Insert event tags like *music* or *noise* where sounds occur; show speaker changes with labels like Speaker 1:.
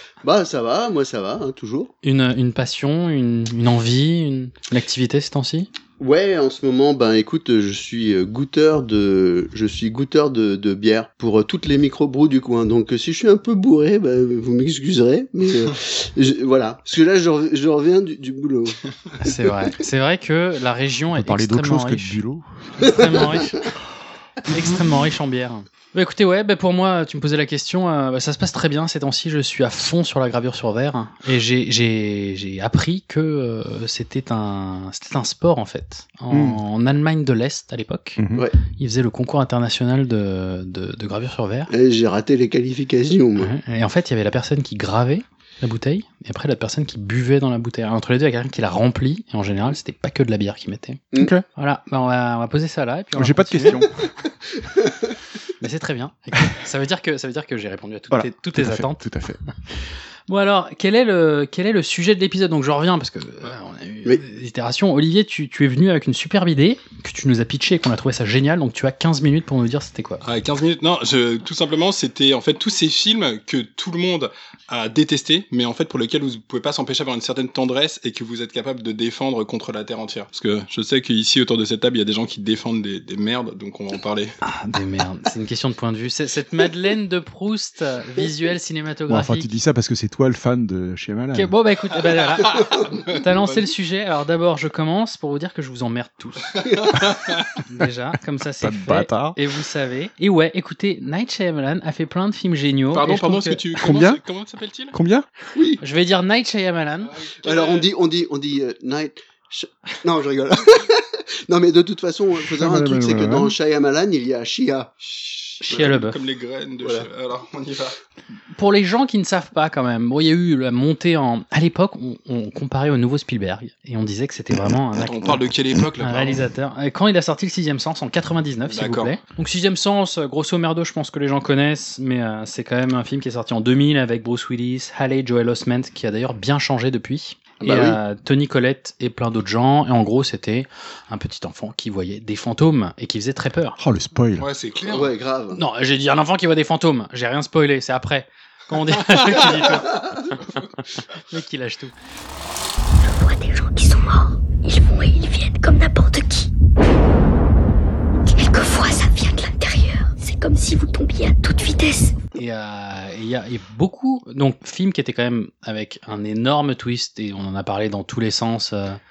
Speaker 1: Bah ça va, moi ça va, hein, toujours.
Speaker 2: une, une passion, une, une envie, une, une activité ces temps-ci
Speaker 1: Ouais, en ce moment, ben écoute, je suis euh, goûteur de, je suis goûteur de, de bière pour euh, toutes les micro-brous du coin. Donc euh, si je suis un peu bourré, ben, vous m'excuserez, mais euh, je- voilà. Parce que là, je, rev- je reviens du, du boulot.
Speaker 2: C'est vrai. C'est vrai que la région
Speaker 3: On peut
Speaker 2: est
Speaker 3: parler d'autre
Speaker 2: extrêmement
Speaker 3: chose que
Speaker 2: riche,
Speaker 3: de bulot.
Speaker 2: extrêmement riche, extrêmement riche en bière. Bah écoutez, ouais, bah pour moi, tu me posais la question, euh, bah ça se passe très bien ces temps-ci, je suis à fond sur la gravure sur verre et j'ai- j'ai j'ai appris que euh, c'était un, c'était un sport en fait, en,
Speaker 3: Mm.
Speaker 2: en Allemagne de l'Est à l'époque.
Speaker 3: Mhm.
Speaker 1: Ouais.
Speaker 2: Ils faisaient le concours international de, de, de gravure sur verre.
Speaker 1: Eh, J'ai raté les qualifications. Moi.
Speaker 2: Et en fait, il y avait la personne qui gravait la bouteille, et après la personne qui buvait dans la bouteille. Entre les deux, il y a quelqu'un qui la remplit, et en général, c'était pas que de la bière qu'il mettait.
Speaker 3: Ok.
Speaker 2: Voilà, bah, on, va, on va poser ça là. et puis on va
Speaker 3: J'ai pas de
Speaker 2: continuer.
Speaker 3: questions.
Speaker 2: Mais c'est très bien. Écoute, *laughs* ça veut dire que ça veut dire que j'ai répondu à toutes
Speaker 3: Voilà,
Speaker 2: tes, toutes
Speaker 3: tout
Speaker 2: tes
Speaker 3: à fait,
Speaker 2: attentes.
Speaker 3: tout à fait.
Speaker 2: Bon alors, quel est le quel est le sujet de l'épisode Donc je reviens parce que euh, on a eu des itérations. Olivier, tu, tu es venu avec une superbe idée que tu nous as pitchée et qu'on a trouvé ça génial. Donc tu as 15 minutes pour nous dire c'était quoi.
Speaker 4: Ouais, 15 Ah, minutes. Non, je, tout simplement, c'était en fait tous ces films que tout le monde a détesté, mais en fait pour lesquels vous pouvez pas s'empêcher d'avoir une certaine tendresse et que vous êtes capable de défendre contre la terre entière. Parce que je sais qu'ici autour de cette table, il y a des gens qui défendent des, des merdes, donc on va en parler.
Speaker 2: Ah, des merdes. C'est une question de point de vue. C'est cette Madeleine de Proust euh, visuelle
Speaker 3: Bon, enfin,
Speaker 2: cinématographique.
Speaker 3: tu dis ça parce que c'est toi le fan de chez Malade.
Speaker 2: Ok, bon bah écoute, eh ben,
Speaker 3: *laughs*
Speaker 1: Ah,
Speaker 4: *laughs*
Speaker 2: voilà. t'as lancé le sujet. Alors d'abord, je commence pour vous dire que je vous emmerde
Speaker 3: *laughs*
Speaker 2: tous. Déjà, comme ça c'est
Speaker 3: de
Speaker 2: fait.
Speaker 3: bâtard.
Speaker 2: Et vous savez. Et ouais, écoutez, Night Shyamalan a fait plein de films géniaux.
Speaker 4: Pardon,
Speaker 2: et je
Speaker 4: pardon,
Speaker 2: trouve
Speaker 4: est-ce que tu comment
Speaker 3: Combien
Speaker 4: c'est- comment s'appelle-t-il
Speaker 3: Combien
Speaker 2: Je vais dire Night
Speaker 4: Euh,
Speaker 2: Shyamalan.
Speaker 1: Euh, Alors on dit, on dit, on dit euh, Night. Sh- Non, je rigole. *laughs* non, mais de toute façon, faut savoir un truc, c'est que dans Shyamalan, il y a Shia.
Speaker 2: Shia LaBeouf.
Speaker 4: Comme les graines de.
Speaker 1: Voilà.
Speaker 4: chez- Alors on y va.
Speaker 2: Pour les gens qui ne savent pas quand même, bon, il y a eu la montée en. À l'époque, on, on comparait au nouveau Spielberg et on disait que c'était vraiment un,
Speaker 4: On parle de quelle époque là
Speaker 2: un
Speaker 4: pardon
Speaker 2: réalisateur. Euh, Quand il a sorti le sixième sens en 99, s'il vous
Speaker 4: D'accord.
Speaker 2: plaît. Donc sixième sens, euh, grosso merdo, je pense que les gens connaissent, mais euh, c'est quand même un film qui est sorti en 2000 avec Bruce Willis, Haley Joel Osment, qui a d'ailleurs bien changé depuis.
Speaker 1: Ah
Speaker 2: Et
Speaker 1: bah oui.
Speaker 2: euh, Tony Collette et plein d'autres gens. Et en gros, c'était un petit enfant qui voyait des fantômes et qui faisait très peur.
Speaker 3: Oh, le spoil.
Speaker 4: Ouais, c'est clair.
Speaker 1: Ouais, grave.
Speaker 2: Non, j'ai dit un enfant qui voit des fantômes. J'ai rien spoilé, c'est après. Quand on dit *laughs* un truc, il dit
Speaker 1: *laughs*
Speaker 2: tout. Le mec, il lâche tout.
Speaker 5: Je vois des gens qui sont morts. Ils vont et ils viennent comme n'importe qui. Quelquefois, ça vient de l'intérieur. C'est comme si vous tombiez à toute vitesse.
Speaker 2: Et euh, et il y a et beaucoup. Donc, film qui était quand même avec un énorme twist, et on en a parlé dans tous les sens. euh,